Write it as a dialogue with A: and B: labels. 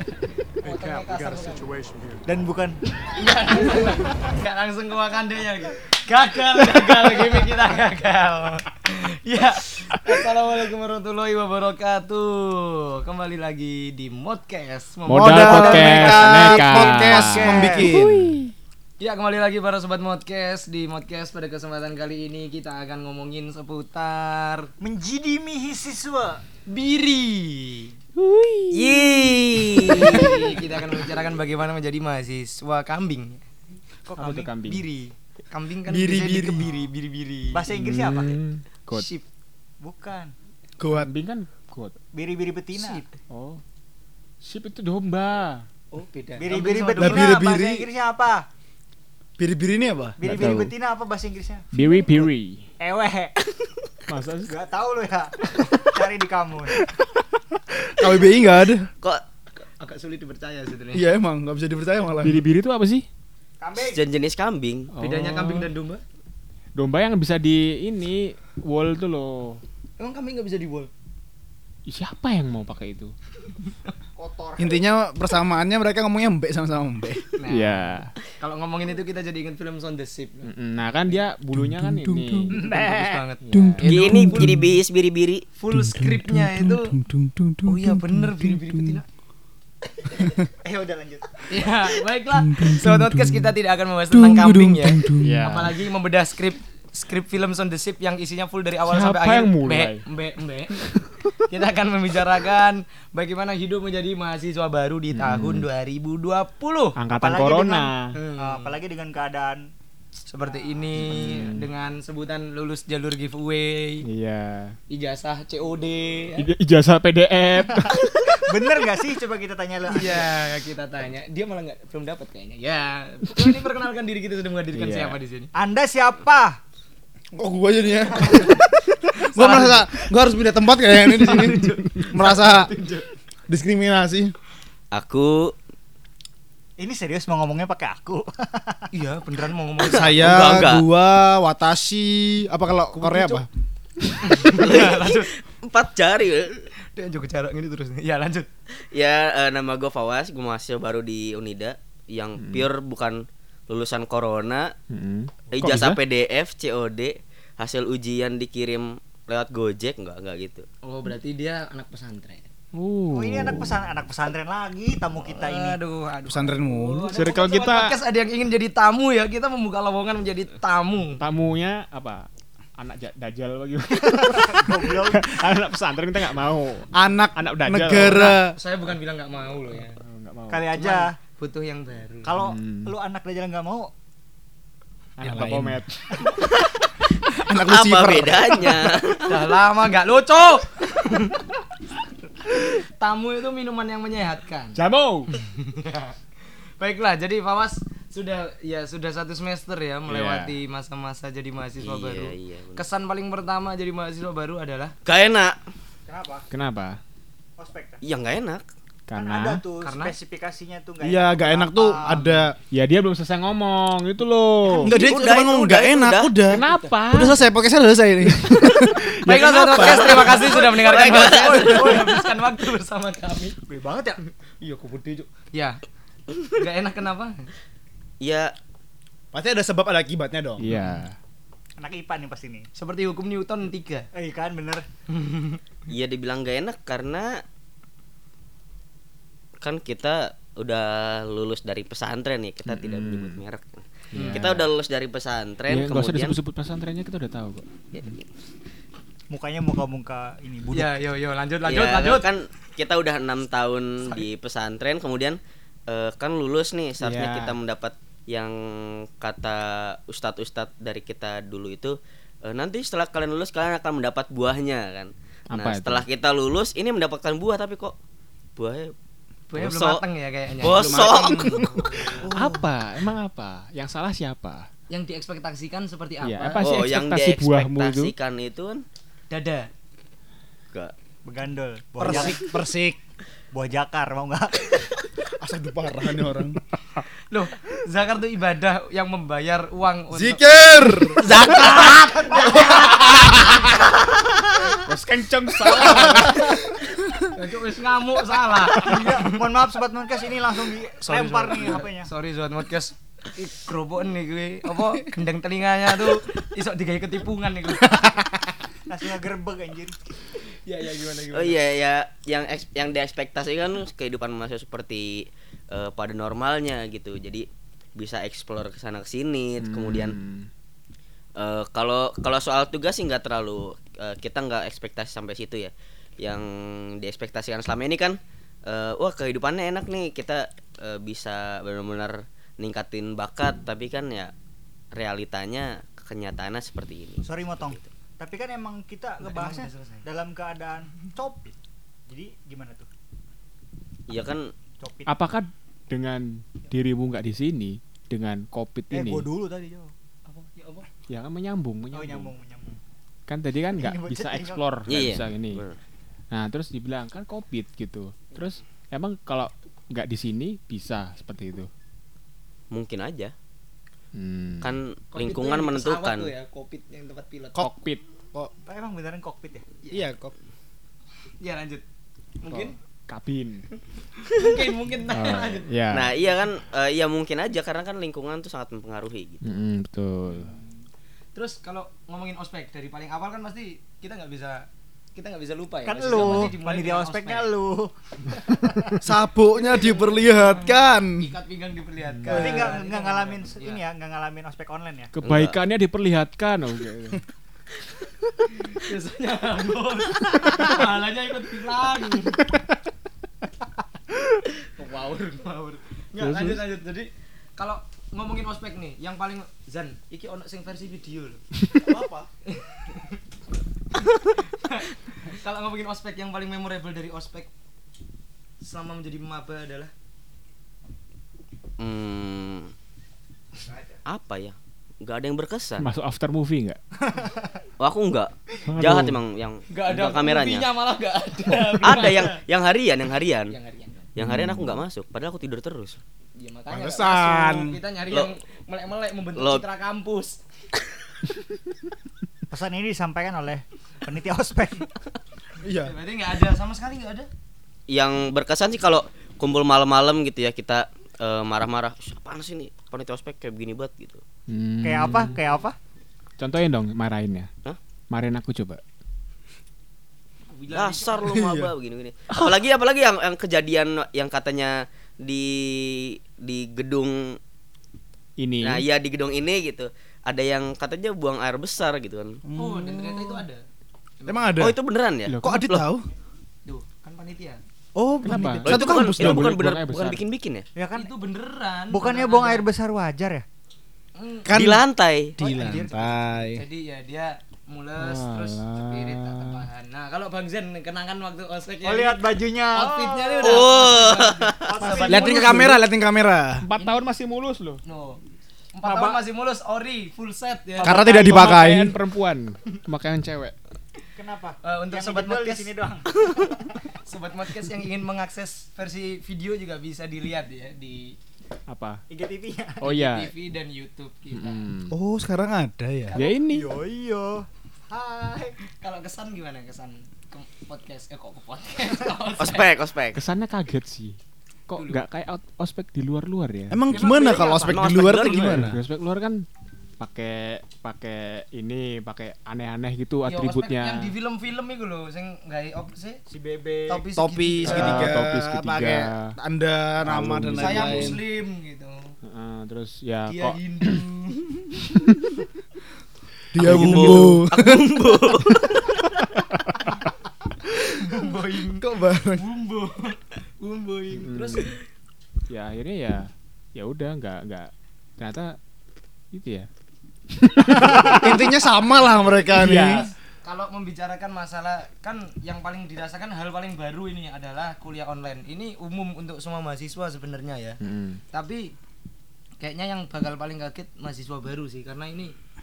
A: Dan bukan
B: Gak langsung ke Wakandanya gitu. Gagal, gagal, gimmick kita gagal. Ya, assalamualaikum warahmatullahi wabarakatuh. Kembali lagi di Modcast. Mem-
C: Modal podcast nekat.
D: podcast membikin.
B: Ya, kembali lagi para sobat Modcast di Modcast pada kesempatan kali ini kita akan ngomongin seputar
A: menjidimi siswa.
B: biri. Yeay. kita akan membicarakan bagaimana menjadi mahasiswa kambing.
A: Kok
C: Apa
A: kambing?
C: kambing?
B: Biri. Kambing kan
D: Biri,
B: biasanya
D: biri.
B: dikebiri, biri-biri.
A: Bahasa Inggrisnya apa?
C: Hmm, goat.
B: Sheep.
A: Bukan.
D: Kuat.
C: Kambing kan goat.
A: Biri-biri betina.
B: Sheep.
C: Oh. Sheep itu domba.
B: Oh, beda.
A: Biri-biri betina.
D: Lah, biri-biri.
A: Bahasa Inggrisnya apa?
D: Biri-biri ini apa?
A: Biri-biri betina apa bahasa Inggrisnya?
C: Biri biri.
A: Ewe.
C: Masa sih?
A: Gak tahu lo ya. Cari di kamus.
D: KBBI nggak ada.
B: Kok agak sulit dipercaya sebenarnya.
D: Iya emang nggak bisa dipercaya malah.
C: Biri biri itu apa sih?
A: Kambing.
E: Jenis kambing.
B: Bedanya
C: Oh.
B: kambing dan domba?
C: Domba yang bisa di ini wall tuh loh.
B: Emang kambing nggak bisa di wall?
C: Siapa yang mau pakai itu?
A: Kotor.
D: Intinya persamaannya mereka ngomongnya mbek sama-sama mbek.
B: Nah,
C: Iya.
B: Kalau ngomongin itu kita jadi ingat film Sound the Ship.
C: Nah kan dia bulunya kan
D: Dung, dung,
C: ini.
B: Bagus banget.
E: Gini jadi bis biri-biri.
B: Full scriptnya itu.
D: Oh
B: Oh iya bener biri-biri betina.
A: Eh udah lanjut.
B: Ya baiklah. Sobat podcast kita tidak akan membahas tentang kambing ya.
C: Iya.
B: Apalagi membedah skrip skrip film Sound the Ship yang isinya full dari awal
C: Siapa
B: sampai akhir.
C: yang mulai?
B: Mbe, mbe, mbe. Kita akan membicarakan bagaimana hidup menjadi mahasiswa baru di tahun 2020.
C: Angkatan
A: Apalagi
C: corona.
B: Hmm.
A: Uh, apalagi dengan keadaan
B: Seperti ini dengan sebutan lulus jalur giveaway,
C: Iya.
B: ijazah COD.
C: Ij- Ijazah PDF.
A: bener gak sih? Coba kita tanya lo.
B: Iya, kita tanya. Dia malah nggak belum dapat kayaknya. Ya, coba ini perkenalkan diri kita sudah menghadirkan
C: Iya.
B: siapa di sini.
A: Anda siapa?
D: Oh gua jadinya. gua merasa gua harus pindah tempat kayaknya ini di sini. merasa diskriminasi.
E: Aku
A: Ini serius mau ngomongnya pakai aku.
B: Iya, beneran mau ngomong
D: Saya,
E: Enggak, enggak.
D: gua, Watashi, apa kalau Korea apa?
B: lanjut.
E: empat jari.
B: Dia juga jarak gini terus. Ya, lanjut.
E: Ya eh, nama gue Fawas, gue mahasiswa baru di Unida yang pure bukan lulusan corona.
C: Kok
E: ijazah
C: bisa?
E: PDF, COD, hasil ujian dikirim lewat Gojek enggak enggak gitu.
B: Oh, berarti dia anak pesantren.
C: Uh.
A: Oh ini anak pesan anak pesantren lagi tamu kita ini.
B: Aduh, aduh.
D: Pesantren mulu.
C: Circle
B: Sobat
C: kita
B: podcast ada yang ingin jadi tamu ya. Kita membuka lowongan menjadi tamu.
C: tamunya apa? Anak ja- dajal bagaimana?
A: Goblok.
C: Anak pesantren kita nggak mau.
D: Anak,
C: Anak dajal.
D: negara.
B: Saya bukan bilang nggak mau loh ya.
C: Oh, nggak mau.
A: Kali aja
B: Butuh yang baru.
A: kalau
C: Hmm.
A: lu anak dajalan nggak mau
C: Anak
D: lain.
C: Bapomet.
D: Anak
E: Apa
D: Lucifer.
E: bedanya?
B: Udah lama nggak lucu. tamu itu minuman yang menyehatkan.
C: Jamu.
B: Baiklah, jadi Fawas sudah ya sudah satu semester ya
C: Iya.
B: melewati masa-masa jadi mahasiswa
E: Iya,
B: baru.
E: iya, bener.
B: Kesan paling pertama jadi mahasiswa baru adalah
E: Gak enak.
A: kenapa
C: Kenapa?
A: ospek kan
E: Ya nggak enak.
A: Kan ada
C: Karena
A: tuh
B: Karena?
A: spesifikasinya tuh nggak
D: Iya, gak enak tuh
A: Apa?
D: ada.
C: ya dia belum selesai ngomong itu loh.
D: Enggak dia
E: Udah,
D: cuma ngomong
E: udah,
D: gak enak,
E: udah.
D: udah.
C: Kenapa?
D: Udah selesai, podcastnya udah selesai ini.
B: Baiklah sobat podcast, terima kasih sudah mendengarkan podcast. Oh, habiskan waktu bersama kami.
A: Gede banget ya
B: Iya, gede, Cuk. Ya. Gak enak kenapa?
E: Ya
D: Pasti ada sebab ada akibatnya dong.
C: Iya.
A: anak IPA nih pasti nih
B: Seperti hukum Newton 3.
A: eh kan bener
E: Iya dibilang gak enak karena kan kita udah lulus dari pesantren nih kita tidak menyebut merek
C: Iya.
E: kita udah lulus dari pesantren
C: Ya, nggak usah
E: kemudian
C: disebut-sebut pesantrennya kita udah tahu kok.
E: Ya,
A: mukanya muka-muka ini buduk
B: Ya, yo yo lanjut lanjut
E: ya,
B: lanjut.
E: kan kita udah enam tahun di pesantren kemudian eh, kan lulus nih seharusnya
C: Iya.
E: kita mendapat yang kata ustadz-ustadz dari kita dulu itu eh, nanti setelah kalian lulus kalian akan mendapat buahnya kan nah
C: Apa itu?
E: setelah kita lulus ini mendapatkan buah tapi kok buahnya
B: Buahnya belum
E: bosok.
B: matang ya kayaknya.
E: Bosok.
C: Apa? Emang apa? Yang salah siapa?
B: Yang diekspektasikan seperti apa?
C: Iya, apa sih
E: oh yang
C: itu?
E: diekspektasikan itu kan
B: Dada.
E: enggak
A: begandol
D: Persik, persik.
A: Buah jakar mau nggak?
D: Asal parah nih orang.
B: Loh, zakat itu ibadah yang membayar uang untuk
D: Zikir.
C: Bos kenceng salah.
B: Cuk, wis ngamuk salah.
A: Iya, mohon maaf sobat Monkes ini langsung dilempar nih HP-nya.
B: Sorry sobat podcast. Ih, Gerobokan nih gue apa gendeng telinganya tuh isok digawe ketipungan nih gue.
A: Langsung ngegerbek anjir.
B: Ya ya gimana
E: Oh iya ya yang eks- yang diekspektasikan kehidupan manusia seperti eh, pada normalnya gitu. Jadi bisa explore ke sana ke sini kemudian eh, kalau kalau soal tugas sih nggak terlalu eh, kita nggak ekspektasi sampai situ ya. Yang diekspektasikan selama ini kan eh, wah kehidupannya enak nih kita eh, bisa benar-benar ningkatin bakat tapi kan ya realitanya kenyataannya seperti ini.
A: Sorry motong. Tapi kan emang kita ngebahasnya dalam keadaan copit. Jadi gimana tuh?
E: Ya kan
A: Copit.
C: Apakah dengan dirimu nggak di sini dengan covid
A: eh,
C: ini?
A: gua dulu tadi jawab.
B: Apa? Ya apa?
C: Ya kan menyambung,
A: Oh,
C: menyambung.
A: nyambung, nyambung.
C: Kan tadi kan nggak bisa explore, nggak
E: Iya,
C: bisa ini.
E: bener.
C: Nah, terus dibilang kan covid gitu. Terus emang kalau nggak di sini bisa seperti itu.
E: mungkin aja
C: Hmm.
E: kan lingkungan menentukan.
B: ya, Covid yang tempat pilot.
C: kokpit.
D: Kok
A: emang beneran kokpit ya?
D: iya kok.
B: Ya lanjut. Mungkin
C: kabin.
B: mungkin mungkin nah,
C: Oh,
B: lanjut.
C: ya.
E: Nah iya kan eh, ya mungkin aja karena kan lingkungan tuh sangat mempengaruhi gitu.
C: Mm-mm, betul.
B: Terus kalau ngomongin ospek dari paling awal kan pasti kita nggak bisa kita nggak bisa lupa ya.
A: Kan lu, panitia ospeknya
B: ospek.
A: lu.
D: Sabuknya diperlihatkan.
B: Ikat pinggang diperlihatkan.
A: Berarti nggak nggak ngalamin
B: bener.
A: ini ya, nggak ngalamin ospek online ya?
C: Kebaikannya diperlihatkan. Oke.
B: Biasanya bos. Pahalanya ikut hilang. Wow, wow. Nggak, lanjut lanjut. Jadi kalau ngomongin ospek nih, yang paling Zan, iki ono sing versi video loh.
D: Apa?
B: Kalau ngomongin ospek yang paling memorable dari ospek selama menjadi maba adalah
E: Hmm, apa ya? Nggak ada yang berkesan.
C: Masuk after movie nggak?
E: Oh, aku enggak.
C: Aduh.
E: Jahat emang yang
B: nggak ada
E: kameranya.
B: movie-nya malah nggak ada.
E: Ada yang yang harian, yang harian.
B: yang harian.
E: Yang harian aku nggak masuk, padahal aku tidur terus.
B: Ya makanya nggak
D: Pantesan.
B: Kita nyari
E: Lo-
B: yang melek-melek membentuk
E: lo-
B: citra kampus.
A: Pesan ini disampaikan oleh penitia ospek.
D: Iya.
B: Berarti nggak ada sama sekali nggak ada.
E: Yang berkesan sih kalau kumpul malam-malam gitu ya kita eh, marah-marah. "Ih, Apaan sih nih? Panitia ospek kayak begini banget gitu.
C: Hmm.
A: Kayak apa? Kayak apa?
C: Contohin dong marahinnya.
E: Hah?
C: Marahin aku coba.
E: Dasar lu maba begini-begini. Apalagi apalagi yang yang kejadian yang katanya di di gedung
C: Ini.
E: Nah, iya di gedung ini gitu. Ada yang katanya buang air besar gitu kan.
B: Oh, dan ternyata itu ada.
D: Emang ada?
E: Oh, itu beneran ya?
C: Loh,
D: Kok Adit tahu?
B: Tuh, kan panitia.
D: Oh,
C: Kenapa?
E: Oh,
D: Satu
E: itu bukan,
D: kampus
E: bukan
C: buang
E: bener bukan bikin-bikin ya?
A: Ya kan
B: itu beneran.
A: bukannya buang
B: ada.
A: air besar wajar ya?
B: Hmm,
D: Kan
E: di lantai.
D: di lantai.
B: Jadi ya dia mules
C: Walah.
B: terus cepirit tebahan. Nah, kalau Bang Zen kenangan waktu ospek
A: Oh lihat bajunya.
B: outfitnya nih udah.
E: Oh.
D: Liatin ke kamera, liatin ke kamera.
C: Empat tahun masih mulus loh.
B: No. Empat tahun masih mulus ori full set ya.
D: Karena tidak dipakai.
C: Pemakaian perempuan, pemakaian cewek.
A: Kenapa?
B: Eh, untuk
A: Yang
B: sobat
A: dijual di
B: podcast
A: sini doang.
B: sobat podcast yang ingin mengakses versi video juga bisa dilihat ya di
C: Apa?
A: IGTV-nya.
C: Oh iya.
B: TV dan YouTube kita.
C: Hmm.
D: Oh, sekarang ada ya.
C: Ya ini.
A: Yo yo. Hai.
B: Kalau kesan gimana kesan ke podcast? Eh kok ke podcast? Ke
E: Ospek, ospek.
C: Kesannya kaget sih. Kok nggak kayak out- ospek di luar-luar ya?
D: Emang
B: Emang
D: gimana kalau ospek di luar tuh gimana?
C: Di ospek luar kan pakai pakai ini, pakai aneh-aneh gitu
B: ospek
C: atributnya.
B: Yang di film-film itu loh, sing gawe op sih?
A: Si Bebe.
B: Topi
D: Topi segitiga,
C: Ah, topi segitiga.
D: pakai tanda nama dan
C: Kalung.
B: Saya
D: lain-lain.
B: muslim gitu.
C: Heeh, terus ya
B: Dia
C: kok
B: Hindu.
D: Dia bumbu.
E: Bumbu.
B: Bumboing.
D: Kok bareng?
B: Bumboing.
C: Hmm.
B: Terus
C: ya akhirnya ya ya udah nggak nggak ternyata itu ya.
D: Intinya sama lah mereka nih.
C: Iya.
B: kalau membicarakan masalah kan yang paling dirasakan hal paling baru ini adalah kuliah online. Ini umum untuk semua mahasiswa sebenarnya ya.
C: Mm.
B: Tapi kayaknya yang bakal paling kaget mahasiswa baru sih karena ini